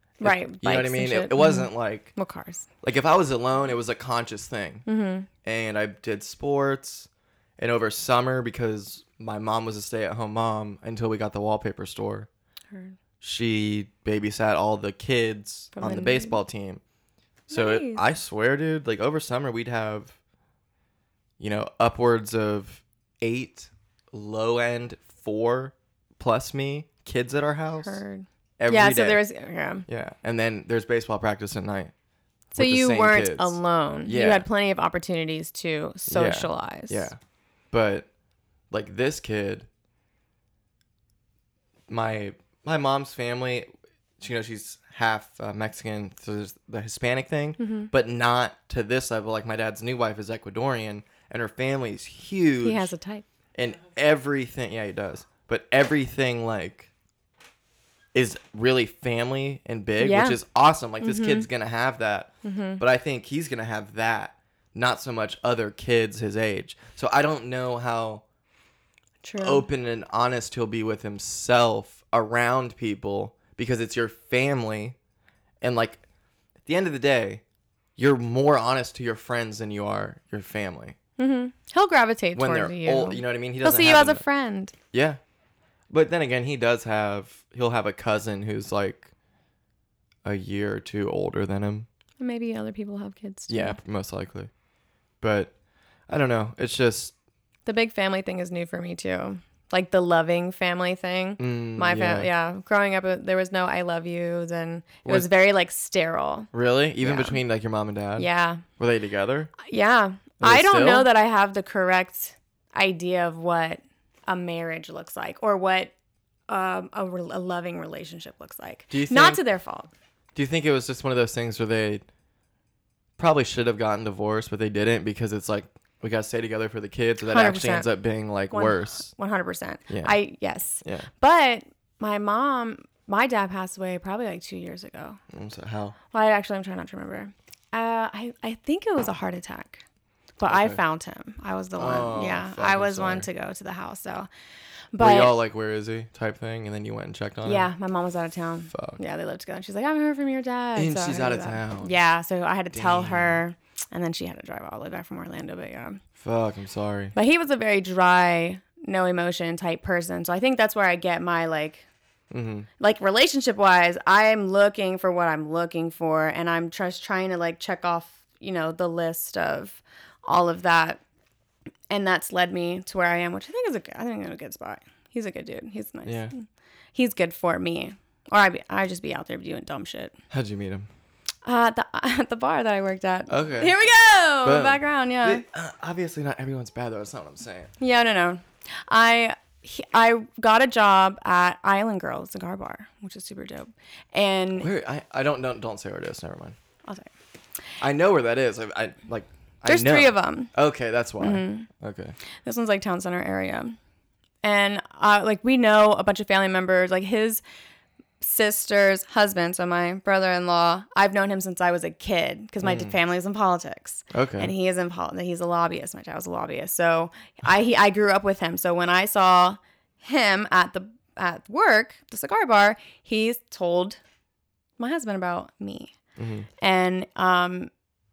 Right. You know what I mean? Mm-hmm. It, it wasn't like What cars? like if I was alone, it was a conscious thing. Mhm. And I did sports, and over summer because my mom was a stay-at-home mom until we got the wallpaper store. Heard. She babysat all the kids From on the the, baseball team. So it, Nice. I swear, dude, like over summer we'd have, you know, upwards of eight low end four plus me kids at our house Heard. every yeah. So day. there was. Yeah. yeah, and then there's baseball practice at night. So with the you same weren't kids. alone. You Yeah. had plenty of opportunities to socialize. Yeah. But like this kid my my mom's family, you know, she's half uh, Mexican, so there's the Hispanic thing, Mm-hmm. but not to this level like my dad's new wife is Ecuadorian and her family's huge He has a type. and everything yeah, he does. But everything like is really family and big, Yeah. Mm-hmm. which is awesome. Like this kid's gonna have that, but I think he's gonna have that, not so much other kids his age. So I don't know how True. open and honest he'll be with himself around people because it's your family, and like at the end of the day, you're more honest to your friends than you are your family He'll gravitate when towards they're you. old. You know what I mean? He He'll doesn't see you have as a them- friend. yeah. But then again, he does have he'll have a cousin who's like a year or two older than him. Maybe other people have kids. Too. Yeah, most likely. But I don't know. It's just The big family thing is new for me too. Like the loving family thing. mm, yeah. My family, yeah. Growing up, uh, there was no "I love yous," and it was Was- very like sterile. Really? Even Yeah. between like your mom and dad? Yeah, Were they together? yeah. they I don't know still? that I have the correct idea of what a marriage looks like or what um, a, re- a loving relationship looks like. Do you Not think- to their fault. Do you think it was just one of those things where they probably should have gotten divorced, but they didn't because it's like we gotta stay together for the kids, so that actually 100%. ends up being like One- worse. 100%. Yeah. I yes. Yeah. But my mom, my dad passed away probably like 2 years ago. I'm so how? Well, I actually I'm trying not to remember. Uh, I I think it was a heart attack. But I Okay. found him. I was the one. Oh, yeah. fuck, I I'm was one to sorry. go to the house, so Were but y'all like, where is he? Type thing, and then you went and checked on him. yeah, my mom was out of town. Fuck. Yeah, they lived together. She's like, I haven't heard from your dad. And so I she's had out to of go back. town. Yeah, so I had to tell Damn. her, and then she had to drive all the way back from Orlando. But yeah, Fuck, I'm sorry. but he was a very dry, no emotion type person. So I think that's where I get my like Mm-hmm. like relationship wise, I'm looking for what I'm looking for, and I'm just trying to like check off, you know, the list of all of that, and that's led me to where I am, which I think is a good, I think I'm in a good spot. He's a good dude. He's nice. Yeah. He's good for me, or I be, I just be out there doing dumb shit. How'd you meet him? Uh, at the at the bar that I worked at. Okay. Here we go. Boom. Background. Yeah. Th- uh, obviously, not everyone's bad though. That's not what I'm saying. Yeah, no, no. I he, I got a job at Island Girl cigar bar, which is super dope. And Where I, I don't don't don't say where it is. Never mind. I'll tell you. I know where that is. I, I like. there's I know. three of Mm-hmm. them. Okay, that's why. Okay. This one's like town center area, and uh, like we know a bunch of family members, like his sister's husband, so my brother-in-law. I've known him since I was a kid because my Hmm. family is in politics. Okay. And he is in politics. He's a lobbyist. My dad was a lobbyist. So I he, I grew up with him. So when I saw him at the at work, the cigar bar, he told my husband about me. Mhm. And um,